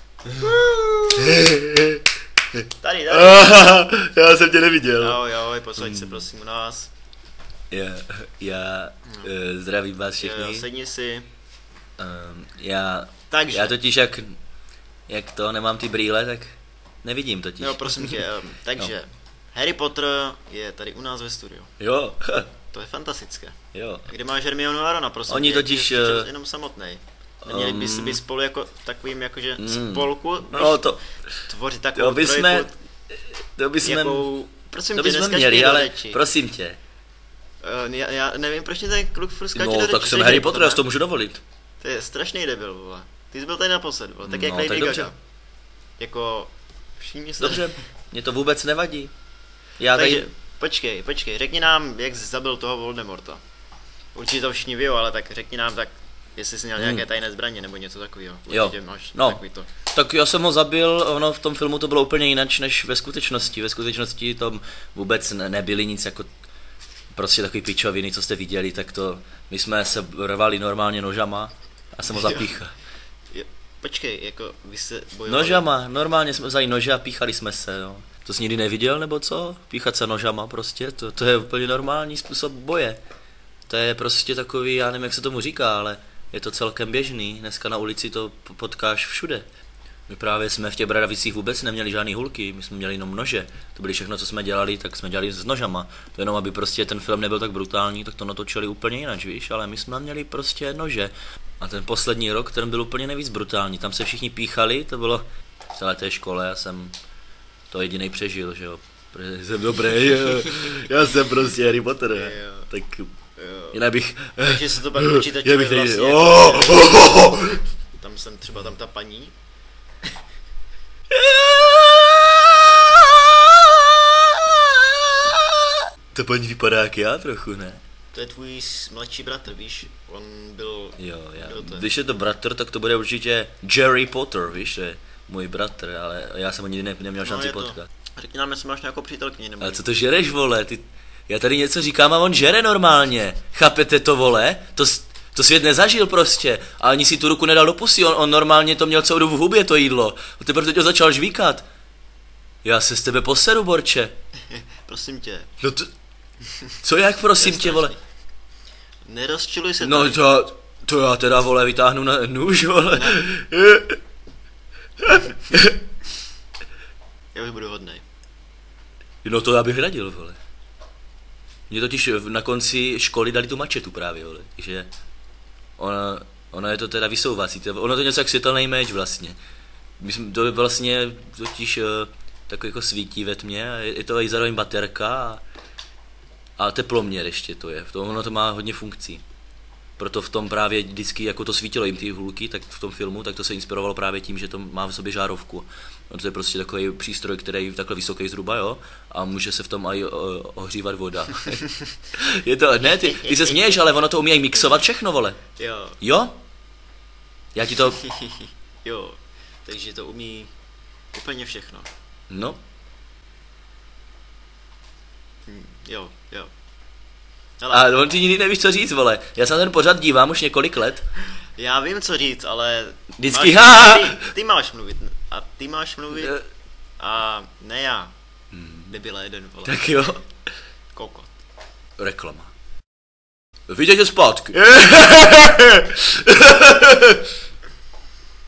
Tady, tady. já jsem tě neviděl. Jo, jo, posaď se prosím u nás. Já, já uh, zdravím vás všechny. Jo, sedni si. Um, já, Takže. já totiž jak, jak to nemám ty brýle, tak nevidím totiž. Jo, prosím tě, um, takže Harry Potter je tady u nás ve studiu. Jo, To je fantastické. jo. A kde máš Hermionu a Rona, prosím Oni tě, totiž, ty jsi eh, jenom samotnej. Neměli by si um, být spolu jako v takovým jakože mm, spolku, No to, tvořit takovou to bychom, trojku, to bychom, jakou, prosím to tě, bychom neskač měli, do ale řeči. prosím tě. Uh, já, já, nevím, proč mě ten kluk furt skáče do No, řeči, tak jsem Harry je Potter, já si to můžu dovolit. To je strašný debil, vole. Ty jsi byl tady naposled, vole, tak jak No, Lady tak dobře. Gaga. Jako, všimni se. Dobře, mě to vůbec nevadí. Já Takže, tady, počkej, počkej, řekni nám, jak jsi zabil toho Voldemorta. Určitě to všichni ví, ale tak řekni nám tak, jestli jsi měl Hmm. nějaké tajné zbraně nebo něco takového. Jo. Máš No. takový to. tak já jsem ho zabil, ono v tom filmu to bylo úplně jinak než ve skutečnosti. Ve skutečnosti tam vůbec ne, nebyly nic jako prostě takový pičoviny, co jste viděli, tak to, my jsme se rvali normálně nožama a jsem ho Jo. zapíchl. Počkej, jako vy se bojovali. Nožama, normálně jsme vzali nože a píchali jsme se, no. To jsi nikdy neviděl, nebo co? Píchat se nožama prostě, to, to je úplně normální způsob boje. To je prostě takový, já nevím, jak se tomu říká, ale je to celkem běžný. Dneska na ulici to potkáš všude. My právě jsme v těch Bradavicích vůbec neměli žádný hulky, my jsme měli jenom nože. To byly všechno, co jsme dělali, tak jsme dělali s nožama. To jenom, aby prostě ten film nebyl tak brutální, tak to natočili úplně jinak, víš, ale my jsme měli prostě nože. A ten poslední rok, ten byl úplně nejvíc brutální. Tam se všichni píchali, to bylo v celé té škole, já jsem to jediný přežil, že jo. Protože jsem dobrý, jo. já jsem prostě Harry Potter. Jo. Tak Jo. jinak bych... Takže se to pak Já počítačově bych tady... vlastně, Oh, jako, oh, oh. tam jsem třeba tam ta paní, To paní vypadá jak já trochu, ne? To je tvůj s- mladší bratr, víš, on byl, Jo, já. Je? Když je to bratr, tak to bude určitě Jerry Potter, víš, to je můj bratr, ale já jsem ho nikdy ne, neměl no šanci potkat. řekni nám, jestli máš nějakou přítelkyni nebo Ale co to žereš, vole, ty... Já tady něco říkám a on žere normálně. Chápete to, vole? To, s- to svět nezažil prostě. A ani si tu ruku nedal do pusy, on, on normálně to měl celou dobu v hubě, to jídlo. A teprve teď ho začal žvíkat. Já se z tebe poseru, Borče. prosím tě, No to... Co jak, prosím tě, vole? Nerozčiluj se No tady. to, to já teda, vole, vytáhnu na nůž, vole. já už budu hodnej. No to já bych radil, vole. Mě totiž na konci školy dali tu mačetu právě, vole. Takže ona, ona je to teda vysouvací, to, ono to je něco jak světelný meč vlastně. My jsme, to je vlastně totiž uh, takový jako svítí ve tmě a je, je to i zároveň baterka a, a teploměr ještě to je. To, ono to má hodně funkcí. Proto v tom právě vždycky, jako to svítilo jim ty hulky, tak v tom filmu, tak to se inspirovalo právě tím, že to má v sobě žárovku. No to je prostě takový přístroj, který je takhle vysoký zhruba, jo, a může se v tom i o, ohřívat voda. je to, ne, ty, ty se směješ, ale ono to umí mixovat všechno, vole. Jo, Jo? Já ti to, jo, takže to umí úplně všechno. no, Hm, jo, jo. a on ty nikdy nevíš, co říct, vole. Já se na ten pořád dívám už několik let. Já vím, co říct, ale... Vždycky, máš, ha! ty, ty máš mluvit. A ty máš mluvit Eh, a ne já. By byla jeden, vole. Tak jo. Kokot. Reklama. Vítejte zpátky.